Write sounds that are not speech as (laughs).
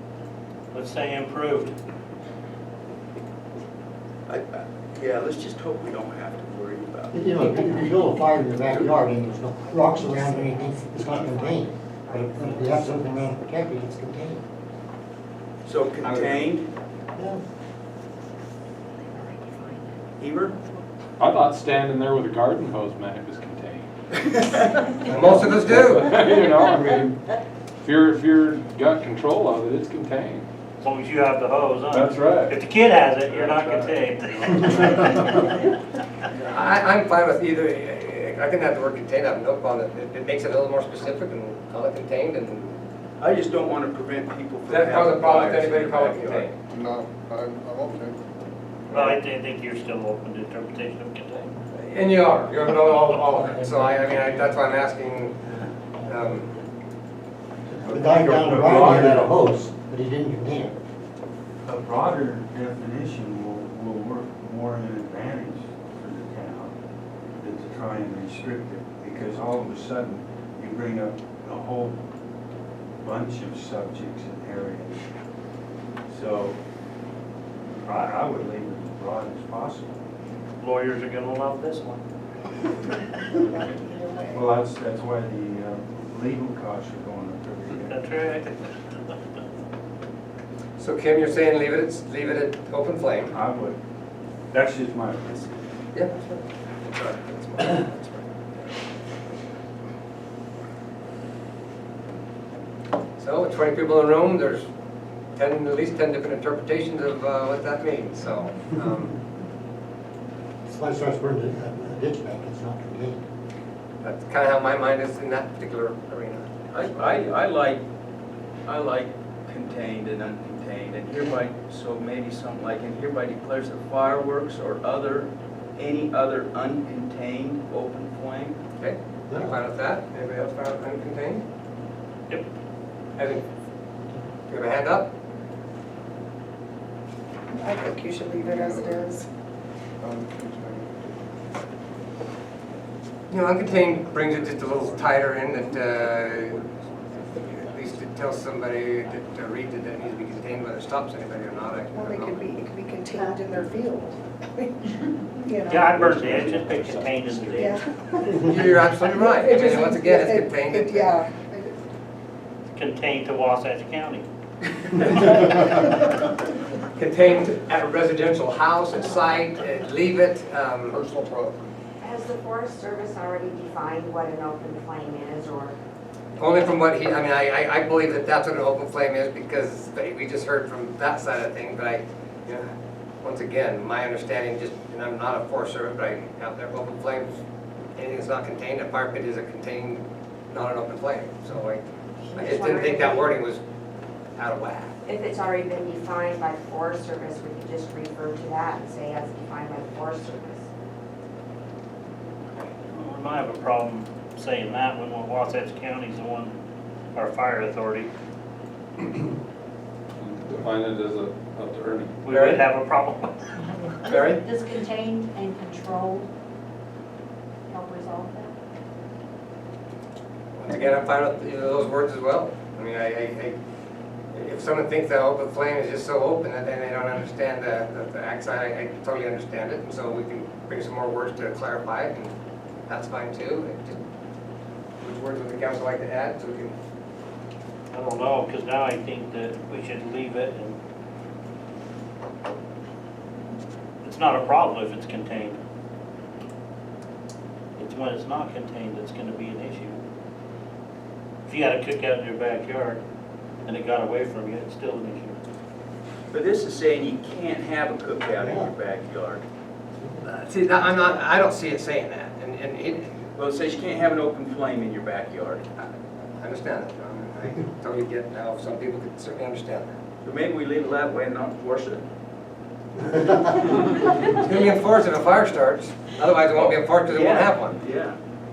Let's say improved. I, I, yeah, let's just hope we don't have to worry about it. You know, if you- if you build a fire in your backyard and there's no rocks around or anything, it's not contained. But if if you have something around to protect it, it's contained. So contained, Yeah. Eber? I thought standing there with a garden hose meant it was contained. Most of us do. (laughs) You know, I mean, if you're, if you're got control of it, it's contained. As long as you have the hose, huh? That's right. If the kid has it, you're not That's right. contained. (laughs) I, I'm fine with either, I can have the word contained, I have no problem. It, it makes it a little more specific and call it contained and I just don't want to prevent people from does that cause a having problem fires with in their anybody calling it backyard. contained? No, I'm, I'm okay. Well, I thi- think you're still open to interpretation of contained. And you are, you know all, all of it. So I, I mean, I- that's why I'm asking, um, The guy down the road had a hose, but he didn't contain it. A broader definition will, will work more in advantage for the town than to try and restrict it, because all of a sudden, you bring up a whole bunch of subjects and areas. So, I, I would leave it as broad as possible. Lawyers are gonna love this one. Well, that's, that's why the uh, legal costs are going up every year. That's right. so Kim, you're saying leave it, at- leave it at open flame? I would, that's just my opinion. Yeah. that's right. That's right. That's my- that's right. So with 20 people in a room, there's 10, at least 10 different interpretations of uh, what that means, so. um, (laughs) It's like starts burning a a ditch back, it's not contained. That's kind of how my mind is in that particular arena. I, I, I like, I like contained and uncontained, and hereby, so maybe something like, and hereby declares that fireworks or other, any other uncontained open flame. Okay, you fine with that? Anybody else found uncontained? Yep. Evan, you have a hand up? I think you should leave it as it is. I'm contained. You know, uncontained brings it just a little tighter in that, uh, at least it tells somebody that, to read that it needs to be contained, whether it stops anybody or not. I- I Well, don't they could be, know. it could be contained in their field. (laughs) You know? Yeah, I burned the edge, just been contained in the ditch. Yeah. You're absolutely (laughs) right. I It mean, just- once again, it- it's contained. it- in- Yeah. Contained to Wasatch County. Contained at a residential house, at site, uh, leave it, um, Personal property. Has the Forest Service already defined what an open flame is, or? only from what he, I mean, I, I, I believe that that's what an open flame is because they- we just heard from that side of the thing, but I, you know, once again, my understanding just, and I'm not a forest servant, but I, out there, open flames, anything that's not contained, a fire pit is a contained, not an open flame, so I, I just didn't think that wording was out of whack. If it's already been defined by the Forest Service, we could just refer to that and say as defined by the Forest Service. We might have a problem saying that when Wasatch County's the one, our fire authority. Define it as a, up to Ernie. We would have a problem. Barry? Does contained and controlled help resolve that? Once again, I'm fine with either of those words as well. I mean, I, I, I- if someone thinks that open flame is just so open that then they don't understand the, the- the accent, I, I totally understand it. And so we can bring some more words to clarify it, and that's fine too. It just- Which words would the council like to add, so we can, I don't know, because now I think that we should leave it and it's not a problem if it's contained. It's when it's not contained that's gonna be an issue. If you had a cookout in your backyard and it got away from you, it's still an issue. But this is saying you can't have a cookout in your backyard. Uh, see, that- I'm not, I don't see it saying that, and, and it, Well, it says you can't have an open flame in your backyard. I understand that, John. and I totally get how some people could certainly understand that. So maybe we leave it that way and not enforce it. It's gonna be enforced if a fire starts, otherwise it won't be enforced because it won't have one. Yeah.